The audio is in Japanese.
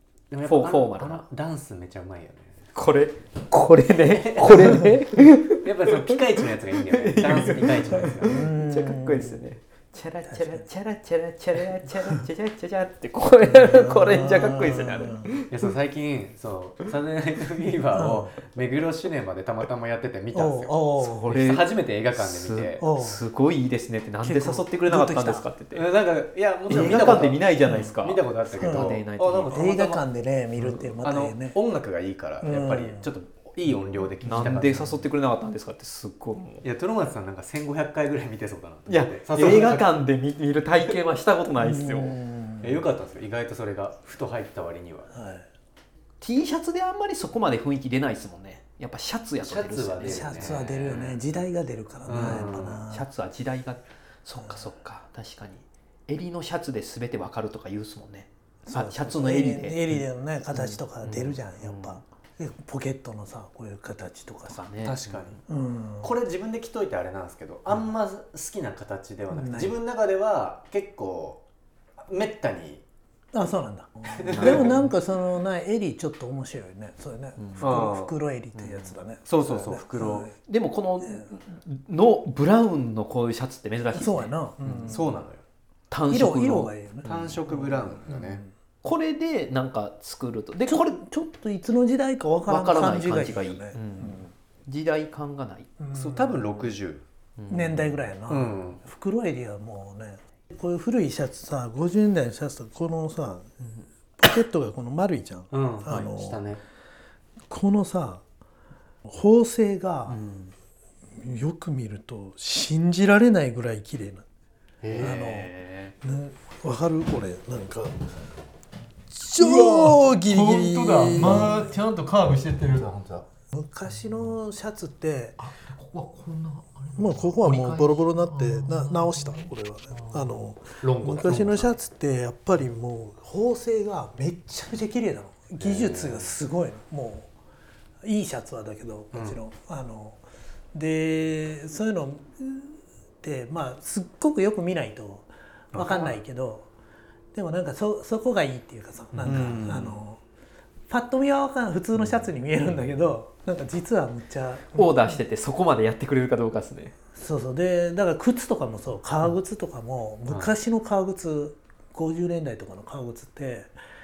でもやっぱフォーあのフォーマルなあのダンスめちゃうまいよねこれこれ ねこれねやっぱりそのピカイチのやつがいいんだよねダンスピカイチのやつがめっちゃかっこいいですよね。チャラチャラチャラチャラチャラチャラチャラチャラチャラってこれこれめっちゃかっこいいですよねあれ。いやそう最近そう「サンデーナイトフィーバー」を目黒シネマでたまたまやってて見たんですよおうおうこれ初めて映画館で見ておうすごいいいですねってなんで誘ってくれなかったんですかって言ってうんなんかいやもちろん映見た画こ館とで見ないじゃないですか。見たことあったけど、そう映画あなんかたまたま映画館でね見るってまたあいのいね。音楽がいいからやっぱりちょっといい音量で聴きたかったなんで誘ってくれなかったんですかってすっごいもういやトロマツさんなんか1500回ぐらい見てそうだなと思っていや誘われ映画館で見見る体験はしたことないですようんいやよかったんですよ意外とそれがふと入った割には T シャツであんまりそこまで雰囲気出ないですもんねやっぱシャツやと出るっすよシャツは出ねるシャツは出るよね。時代が出るからな、うんやっぱな。シャツは時代がそっかそっか確かに襟のシャツで全てわかるとか言うっすもんねあシャツの襟で襟でのね形とか出るじゃん、やっぱ。ポケットのさこういう形とかとかさ。ね確かにうん。これ自分で着といてあれなんですけどあんま好きな形ではなくてない自分の中では結構めったにあそうなんだ。でもなんかそのな襟ちょっと面白いね。それね。袋あー袋襟ってやつだね。そうそうそうれね袋んでもこののブラウンのこういうシャツって珍しいですそうやねな。うんそうなのよ単色色の色がいいよね。単色ブラウンだねこれでなんか作るとでこれちょっといつの時代かわからわんからな感いじが感いいじよがいいねうん時代感がないそう多分60年代ぐらいやな、うん袋襟はもうねこういう古いシャツさ50年代のシャツとかこのさポケットがこの丸いじゃん、うんあのはいしたねこのさ縫製が、よく見ると信じられないぐらい綺麗なへーねわかるこれなんか超ギリギリあちゃんとカーブしてってる本当だ昔のシャツってここはこんなまあここはもうボロボロになってな直したこれはねあの論語だ昔のシャツってやっぱりもう縫製がめっちゃくちゃ綺麗なの技術がすごいのもういいシャツはだけどもちろん、あのでそういうのってまあすっごくよく見ないと分かんないけどでもなんかそそこがいいっていうかさなんか、うんあのパッと見はわかん普通のシャツに見えるんだけど、なんか実はむっちゃオーダーしててそこまでやってくれるかどうかですねそうそうでだから靴とかもそう革靴とかも昔の革靴50年代とかの革靴って